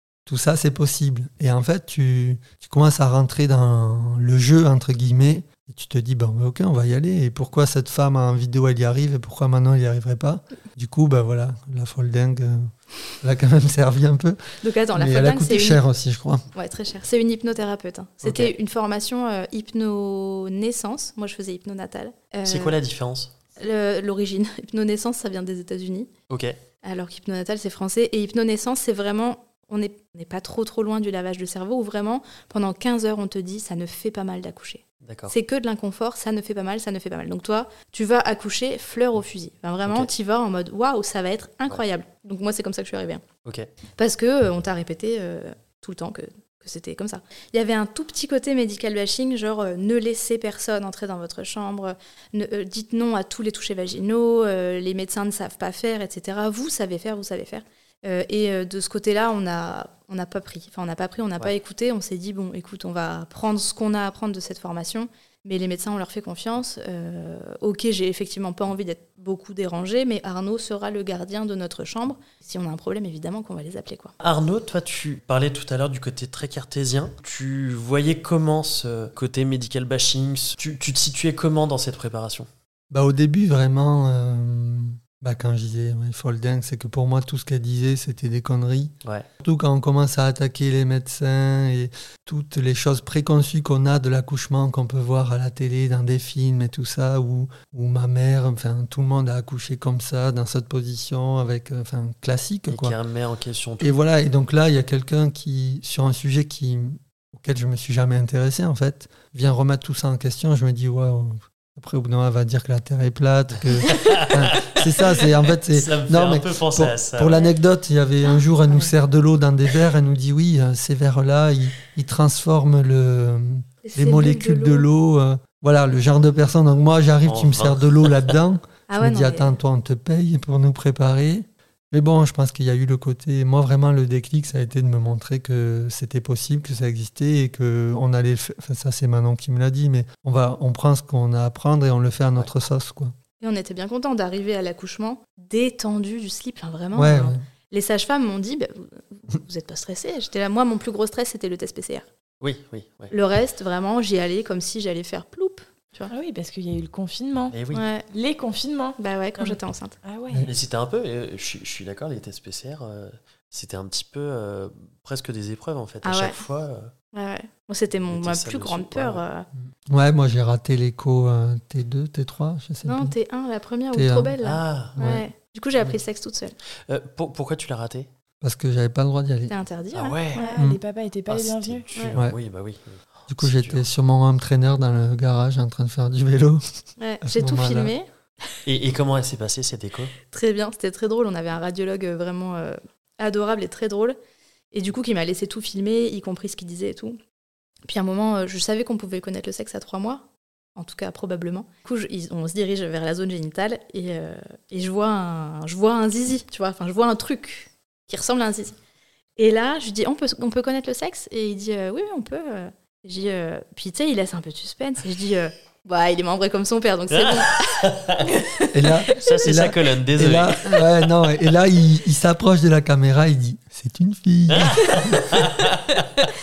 tout ça, c'est possible. Et en fait, tu, tu commences à rentrer dans le jeu, entre guillemets, et tu te dis, ben ben, ok, on va y aller. Et pourquoi cette femme en vidéo, elle y arrive, et pourquoi maintenant, elle n'y arriverait pas Du coup, ben voilà, la folle dingue, euh, elle a quand même servi un peu. Donc attends, la Mais folle elle a dingue, coûté c'est une... cher aussi, je crois. Ouais, très cher. C'est une hypnothérapeute. hein. C'était une formation euh, hypno-naissance. Moi, je faisais hypno-natale. Euh, C'est quoi la différence le- L'origine. Hypno-naissance, ça vient des États-Unis. Ok. Alors qu'hypnonatal, c'est français. Et hypnonaissance, c'est vraiment. On n'est on n'est pas trop trop loin du lavage de cerveau où vraiment, pendant 15 heures, on te dit ça ne fait pas mal d'accoucher. D'accord. C'est que de l'inconfort, ça ne fait pas mal, ça ne fait pas mal. Donc toi, tu vas accoucher fleur au fusil. Enfin, vraiment, Ok. tu vas en mode waouh, ça va être incroyable. Donc moi, c'est comme ça que je suis arrivée. hein. Ok. Parce que euh, on t'a répété euh, tout le temps que, que c'était comme ça. Il y avait un tout petit côté médical bashing, genre euh, ne laissez personne entrer dans votre chambre, ne- euh, dites non à tous les touchés vaginaux, euh, les médecins ne savent pas faire, etc. Vous savez faire, vous savez faire. Euh, et euh, de ce côté-là, on n'a on n'a pas pris. Enfin, on n'a pas pris, on n'a pas Ouais. écouté. On s'est dit, bon, écoute, on va prendre ce qu'on a à prendre de cette formation. Mais les médecins, on leur fait confiance. Euh, ok, j'ai effectivement pas envie d'être beaucoup dérangée, mais Arnaud sera le gardien de notre chambre. Si on a un problème, évidemment qu'on va les appeler, quoi. Arnaud, toi, tu parlais tout à l'heure du côté très cartésien. Tu voyais comment ce côté médical bashing ce- tu, tu te situais comment dans cette préparation Bah, au début, vraiment, euh, bah, quand je disais ouais, folle dingue, c'est que pour moi, tout ce qu'elle disait, c'était des conneries. Ouais. Surtout quand on commence à attaquer les médecins et toutes les choses préconçues qu'on a de l'accouchement, qu'on peut voir à la télé, dans des films et tout ça, où, où ma mère, enfin, tout le monde a accouché comme ça, dans cette position, avec, euh, enfin, classique, Et quoi. qui remet en question tout. Et voilà, et donc là, il y a quelqu'un qui, sur un sujet qui, auquel je me suis jamais intéressé, en fait, vient remettre tout ça en question. Je me dis, waouh, Après, au bout d'un moment, elle va dire que la Terre est plate. que- Enfin, c'est ça, c'est en fait. c'est- Ça me fait non, un mais peu penser pour, à ça. pour ouais. l'anecdote, il y avait un jour, elle nous sert de l'eau dans des verres. Elle nous dit oui, euh, ces verres-là, ils, ils transforment le, les molécules de l'eau. euh, voilà, le genre de personne. Donc, moi, j'arrive, tu me Enfin. sers de l'eau là-dedans. Ah je ouais, me non, dis, mais- attends, toi, on te paye pour nous préparer. Mais bon, je pense qu'il y a eu le côté. Moi, vraiment, le déclic, ça a été de me montrer que c'était possible, que ça existait et que on allait le faire. Enfin, ça, c'est Manon qui me l'a dit, mais on, va, on prend ce qu'on a à prendre et on le fait à notre sauce, quoi. Et on était bien contents d'arriver à l'accouchement détendu du slip. Enfin, vraiment. ouais, euh, ouais. Les sages-femmes m'ont dit, bah, vous- vous n'êtes pas stressé. J'étais là, moi, mon plus gros stress, c'était le test PCR. Oui, oui. Ouais. Le reste, vraiment, j'y allais comme si j'allais faire ploup. Ah oui, parce qu'il y a eu le confinement. Mais Eh oui. Ouais, Les confinements. bah ouais, quand Comme- j'étais enceinte. Ah ouais. Ouais. Mais c'était un peu, euh, je, suis- je suis d'accord, les tests PCR, euh, c'était un petit peu euh, presque des épreuves en fait. À Ah chaque ouais. fois, euh, Ouais, ouais. Moi, c'était mon, C'était ma ça, plus le grande truc, peur. ouais, euh. Ouais, moi, j'ai raté l'écho euh, T2, T3, je sais Non, plus. t'es un, la première, ou T'es trop un. belle. Là. ah, ouais. ouais. Du coup, j'ai appris le sexe toute seule. euh, pour- pourquoi tu l'as raté Parce que j'avais pas le droit d'y aller. C'était interdit. Ah hein. ouais, Ah, Mm. Les papas étaient pas Ah, les c'était bienvenus. dur. Ouais. Ouais. Oui, bah oui. Du coup, C'est j'étais dur. sur mon home trainer dans le garage en train de faire du vélo. Ouais, À ce J'ai tout moment-là. filmé. Et, et comment elle s'est passée cette écho Très bien, c'était très drôle. On avait un radiologue euh, vraiment euh, adorable et très drôle. Et du coup, qui m'a laissé tout filmer, y compris ce qu'il disait et tout. Puis à un moment, euh, je savais qu'on pouvait connaître le sexe à trois mois. En tout cas, probablement. Du coup, je- ils- on se dirige vers la zone génitale et, euh, et je, vois un, je vois un zizi, tu vois. Enfin, je vois un truc qui ressemble à un zizi. Et là, je lui dis, on peut, on peut connaître le sexe Et il dit, euh, oui, oui, on peut. euh. J'ai, dit, euh, Puis tu sais, il laisse un peu de suspense. Et je dis, euh, bah, il est membré comme son père, donc c'est bon. Et là, Ça, c'est Et sa là- colonne, Et désolé. là, ouais, non, et là il, il s'approche de la caméra, il dit C'est une fille. Ah.